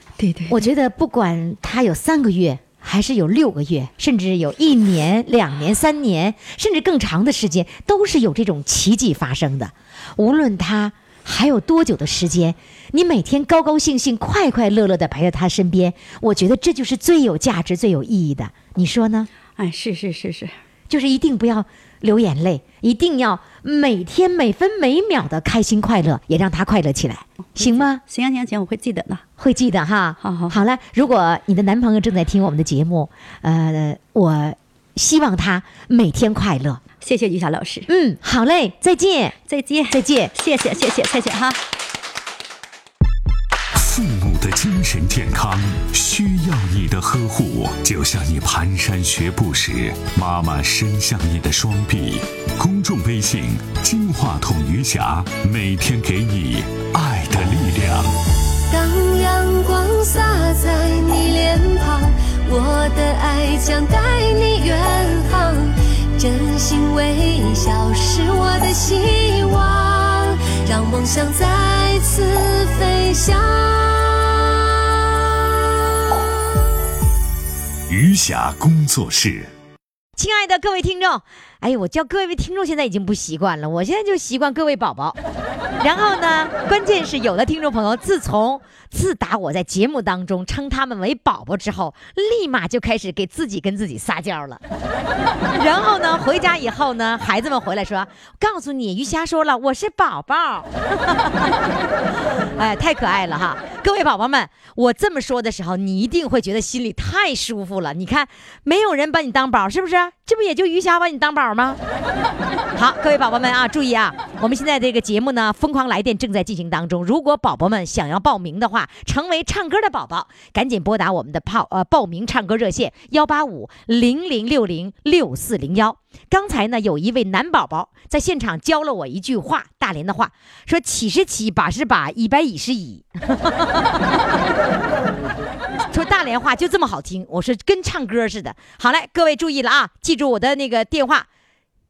对对我觉得不管他有三个月，还是有六个月，甚至有一年、两年、三年，甚至更长的时间，都是有这种奇迹发生的。无论他还有多久的时间，你每天高高兴兴、快快乐乐的陪在他身边，我觉得这就是最有价值、最有意义的。你说呢？哎，是是是是，就是一定不要流眼泪，一定要每天每分每秒的开心快乐，也让他快乐起来，行吗？行行行，我会记得的。会记得哈。好好了，如果你的男朋友正在听我们的节目，呃，我希望他每天快乐。谢谢于霞老师，嗯，好嘞，再见，再见，再见。谢谢谢谢谢谢哈。父母的精神健康需要你的呵护，就像你蹒跚学步时，妈妈伸向你的双臂。公众微信“金话筒余霞”，每天给你爱的力量。当阳光洒在你脸庞，我的爱将带你远航。真心微笑是我的希望，让梦想再次飞翔。余霞工作室。亲爱的各位听众，哎呦，我叫各位听众现在已经不习惯了，我现在就习惯各位宝宝。 然后呢，关键是有的听众朋友自从自打我在节目当中称他们为宝宝之后，立马就开始给自己跟自己撒娇了。 然后呢，回家以后呢，孩子们回来说：“告诉你，于霞说了，我是宝宝。” 哎，太可爱了哈！各位宝宝们，我这么说的时候，你一定会觉得心里太舒服了。你看，没有人把你当宝，是不是？这不也就余霞把你当宝吗？ 好，各位宝宝们啊，注意啊！我们现在这个节目呢，《疯狂来电》正在进行当中。如果宝宝们想要报名的话，成为唱歌的宝宝，赶紧拨打我们的报呃报名唱歌热线幺八五零零六零六四零幺。刚才呢，有一位男宝宝在现场教了我一句话，大连的话，说“七是七，八是八，一百一十一”。 说大连话就这么好听，我说跟唱歌似的。好嘞，各位注意了啊，记住我的那个电话